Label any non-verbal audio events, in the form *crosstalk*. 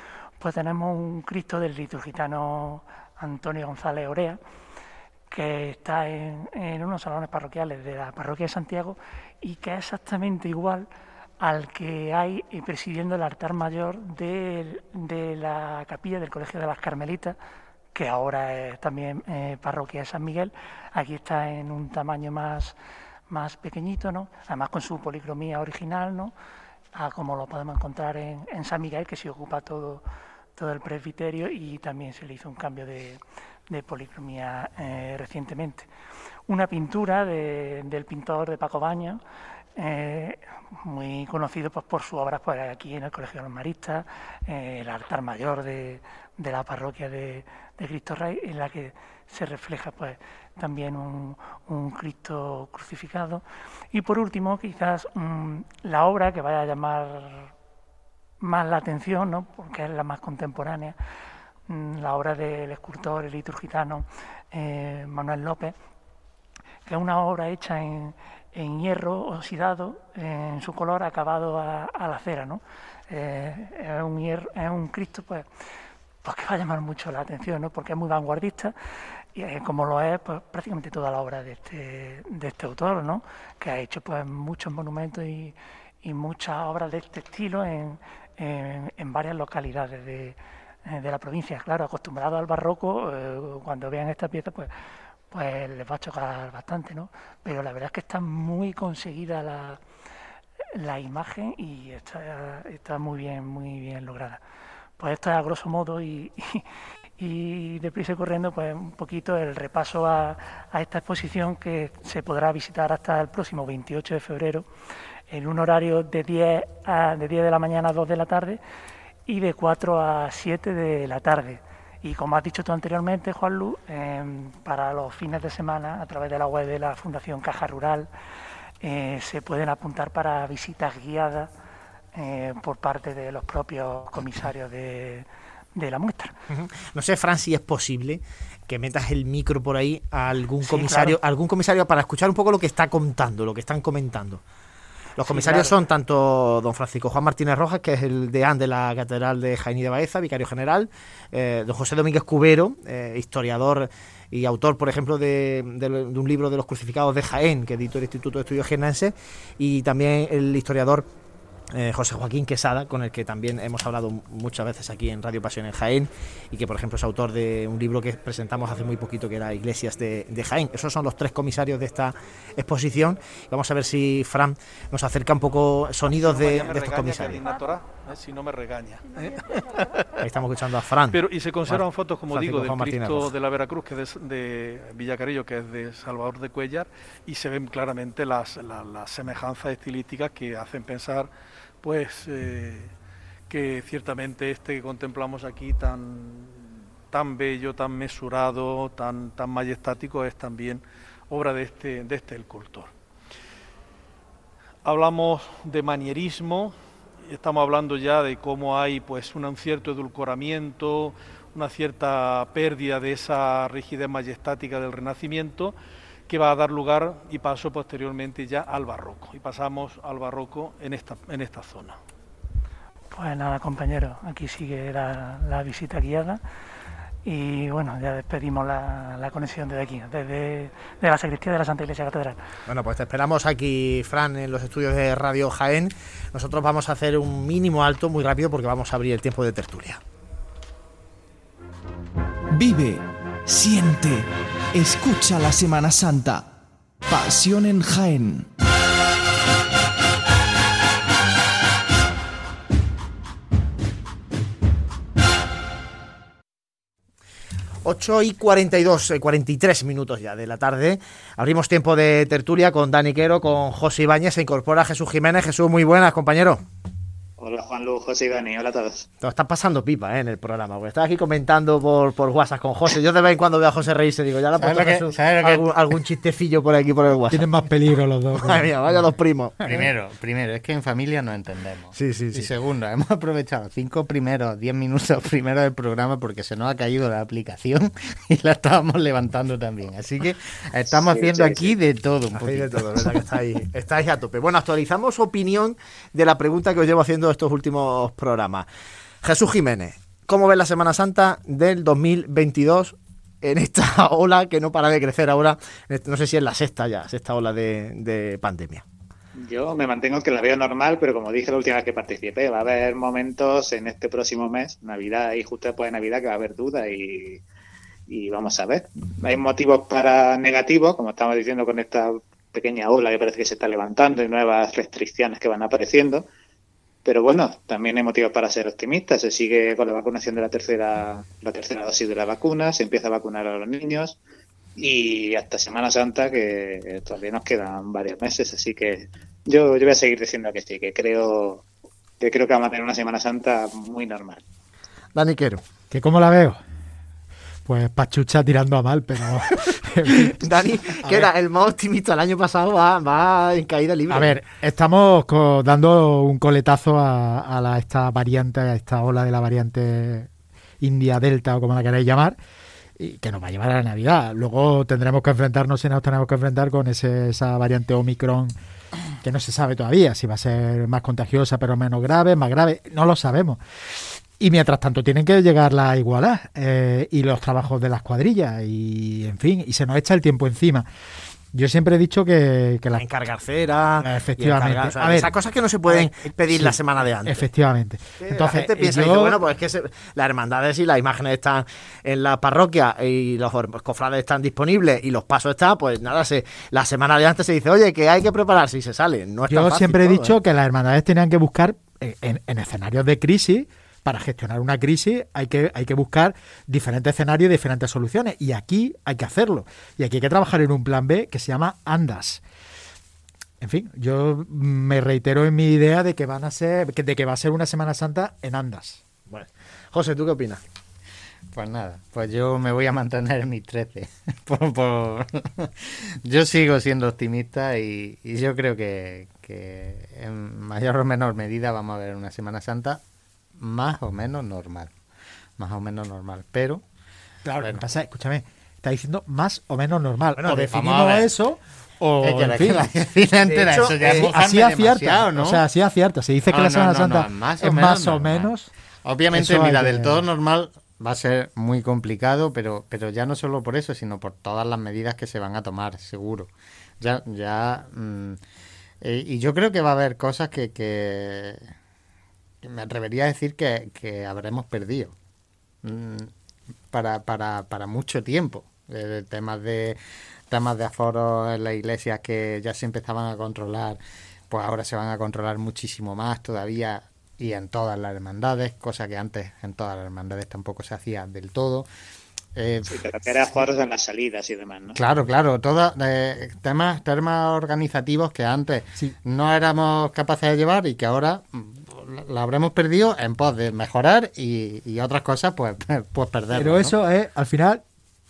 pues tenemos un Cristo del liturgitano Antonio González Orea, que está en, en, unos salones parroquiales de la parroquia de Santiago y que es exactamente igual al que hay presidiendo el altar mayor de, de la capilla del Colegio de las Carmelitas, que ahora es también eh, parroquia de San Miguel. Aquí está en un tamaño más más pequeñito, ¿no? además con su policromía original, ¿no? como lo podemos encontrar en, San Miguel, que se ocupa todo, todo el presbiterio y también se le hizo un cambio de, policromía eh, recientemente. Una pintura del pintor de Paco Baño, eh, muy conocido pues, por su obra pues, aquí en el Colegio de los Maristas, eh, el altar mayor de, la parroquia de, de Cristo Rey, en la que se refleja pues también un, Cristo crucificado. Y por último, quizás mm, la obra que vaya a llamar más la atención, ¿no? porque es la más contemporánea, mm, la obra del escultor el liturgitano eh, Manuel López, que es una obra hecha en, hierro oxidado, en su color acabado a, la cera. ¿no? Eh, es, un es un Cristo pues, pues que va a llamar mucho la atención, ¿no? porque es muy vanguardista y como lo es pues, prácticamente toda la obra de este, de este autor, ¿no? que ha hecho pues, muchos monumentos y, muchas obras de este estilo en, en, varias localidades de, de, la provincia. Claro, acostumbrados al barroco, eh, cuando vean esta pieza, pues, pues les va a chocar bastante, ¿no? Pero la verdad es que está muy conseguida la, la imagen y está, está muy bien, muy bien lograda. Pues esto es a grosso modo *laughs* y, y deprisa y corriendo pues un poquito el repaso a, esta exposición que se podrá visitar hasta el próximo 28 de febrero en un horario de 10, a, de 10 de la mañana a 2 de la tarde y de 4 a 7 de la tarde. Y como has dicho tú anteriormente, Juan Luz, em, para los fines de semana, a través de la web de la Fundación Caja Rural, eh, se pueden apuntar para visitas guiadas eh, por parte de los propios comisarios de, de la muestra. No sé, Fran, si es posible que metas el micro por ahí a algún comisario, algún comisario para escuchar un poco lo que está contando, lo que están comentando. Los comisarios son tanto don Francisco Juan Martínez Rojas, que es el deán de la Catedral de Jaén de Baeza, vicario general, eh, don José Domínguez Cubero, eh, historiador y autor, por ejemplo, de, un libro de los crucificados de Jaén, que editó el Instituto de Estudios Jienenses, y también el historiador eh, José Joaquín Quesada, con el que también hemos hablado muchas veces aquí en Radio Pasión en Jaén, y que por ejemplo es autor de un libro que presentamos hace muy poquito que era Iglesias de, Jaén. Esos son los tres comisarios de esta exposición. Vamos a ver si Fran nos acerca un poco sonidos de, estos comisarios. Eh, si no me regaña. Ahí estamos escuchando a Fran. Pero, y se conservan fotos, como digo, del Cristo de la Veracruz, que es de, Villacarillo, que es de Salvador de Cuellar, y se ven claramente las, las semejanzas estilísticas que hacen pensar pues eh, que ciertamente este que contemplamos aquí tan, tan bello, tan mesurado, tan, tan majestático, es también obra de este, de este escultor. Hablamos de manierismo, estamos hablando ya de cómo hay pues un cierto edulcoramiento, una cierta pérdida de esa rigidez majestática del Renacimiento, que va a dar lugar y paso posteriormente ya al barroco. Y pasamos al barroco en esta, en esta zona. Pues nada, compañeros, aquí sigue la, visita guiada y bueno, ya despedimos la, conexión desde aquí, desde de la sacristía de la Santa Iglesia Catedral. Bueno, pues te esperamos aquí, Fran, en los estudios de Radio Jaén. Nosotros vamos a hacer un mínimo alto muy rápido porque vamos a abrir el tiempo de tertulia. Vive, siente Escucha la Semana Santa. Pasión en Jaén. Ocho y 42, 43 eh, minutos ya de la tarde. Abrimos tiempo de tertulia con Dani Quero, con José Ibáñez. Se incorpora Jesús Jiménez. Jesús, muy buenas, compañero. Hola Juan Lujo, José y Dani, hola a todos. Te estás pasando pipa ¿eh? en el programa, porque estás aquí comentando por, por WhatsApp con José. Yo de vez en cuando veo a José reírse, digo, ya le ha puesto Jesús, algún, algún, chistecillo por aquí por el WhatsApp. Tienen más peligro los dos. *laughs* Madre mía, vaya los primos. Primero, primero, es que en familia no entendemos. Sí, sí, sí. Y segundo, hemos aprovechado cinco primeros, diez minutos *laughs* primero del programa porque se nos ha caído la aplicación *laughs* y la estábamos levantando también. Así que estamos haciendo aquí de todo un poquito. de todo, ¿verdad? Que estáis, estáis a tope. Bueno, actualizamos opinión de la pregunta que os llevo haciendo estos últimos programas. Jesús Jiménez, ¿cómo ves la Semana Santa del 2022 en esta *laughs* ola que no para de crecer ahora? No sé si es la sexta ya, sexta ola de, pandemia. Yo me mantengo que la veo normal, pero como dije la última vez que participé, va a haber momentos en este próximo mes, Navidad y justo después de Navidad, que va a haber dudas y, y vamos a ver. Hay motivos para negativos, como estamos diciendo con esta pequeña ola que parece que se está levantando y nuevas restricciones que van apareciendo pero bueno, también hay motivos para ser optimistas. Se sigue con la vacunación de la tercera, la tercera dosis de la vacuna, se empieza a vacunar a los niños y hasta Semana Santa, que todavía nos quedan varios meses. Así que yo, yo voy a seguir diciendo que sí, que creo que creo que vamos a tener una Semana Santa muy normal. Dani Quero. ¿Que cómo la veo? Pues Pachucha tirando a mal, pero. *laughs* *laughs* Dani, que era el más optimista el año pasado, va, en caída libre. A ver, estamos dando un coletazo a, la, esta variante, a esta ola de la variante India Delta o como la queráis llamar, y que nos va a llevar a la Navidad. Luego tendremos que enfrentarnos y nos tenemos que enfrentar con ese, esa variante Omicron que no se sabe todavía si va a ser más contagiosa pero menos grave, más grave, no lo sabemos. Y mientras tanto tienen que llegar la igualdad eh, y los trabajos de las cuadrillas y, en fin, y se nos echa el tiempo encima. Yo siempre he dicho que, que la encargar cera, efectivamente, a ver, esas cosas que no se pueden pedir la semana de antes. Efectivamente. Entonces, la gente piensa, bueno, pues es que las hermandades y las imágenes están en la parroquia y los cofrades están disponibles y los pasos están, pues nada, se, la semana de antes se dice, oye, que hay que prepararse y se sale. No Yo siempre he dicho ¿eh? que las hermandades tenían que buscar eh, en escenarios de crisis para gestionar una crisis hay que, hay que buscar diferentes escenarios y diferentes soluciones. Y aquí hay que hacerlo. Y aquí hay que trabajar en un plan B que se llama ANDAS. En fin, yo me reitero en mi idea de que van a ser, de que va a ser una Semana Santa en Andas. Bueno. José, ¿tú qué opinas? Pues nada, pues yo me voy a mantener en mis 13. *laughs* *laughs* Yo sigo siendo optimista y, yo creo que, que en mayor o menor medida vamos a ver una Semana Santa más o menos normal. Más o menos normal. Pero. Claro, bueno. pasa, escúchame, está diciendo más o menos normal. Bueno, o definimos eso. O en fin, eso ya eh, así acierta, ¿no? O sea, así acierta. Se dice que la Semana Santa más es más o menos. Obviamente, mira, del todo normal va a ser muy complicado, pero, pero ya no solo por eso, sino por todas las medidas que se van a tomar, seguro. Ya, ya. Mm, eh, y yo creo que va a haber cosas que, que, me atrevería a decir que, que habremos perdido mm, para, para, para mucho tiempo. Temas de temas de aforo en las iglesias que ya se empezaban a controlar, pues ahora se van a controlar muchísimo más todavía y en todas las hermandades, cosa que antes en todas las hermandades tampoco se hacía del todo. Eh, sí, pero que era en las salidas y demás, ¿no? Claro, claro, todos eh, temas, temas organizativos que antes no éramos capaces de llevar y que ahora mm, la habremos perdido en pos de mejorar y, otras cosas pues, *laughs* pues perder. Pero eso es, al final,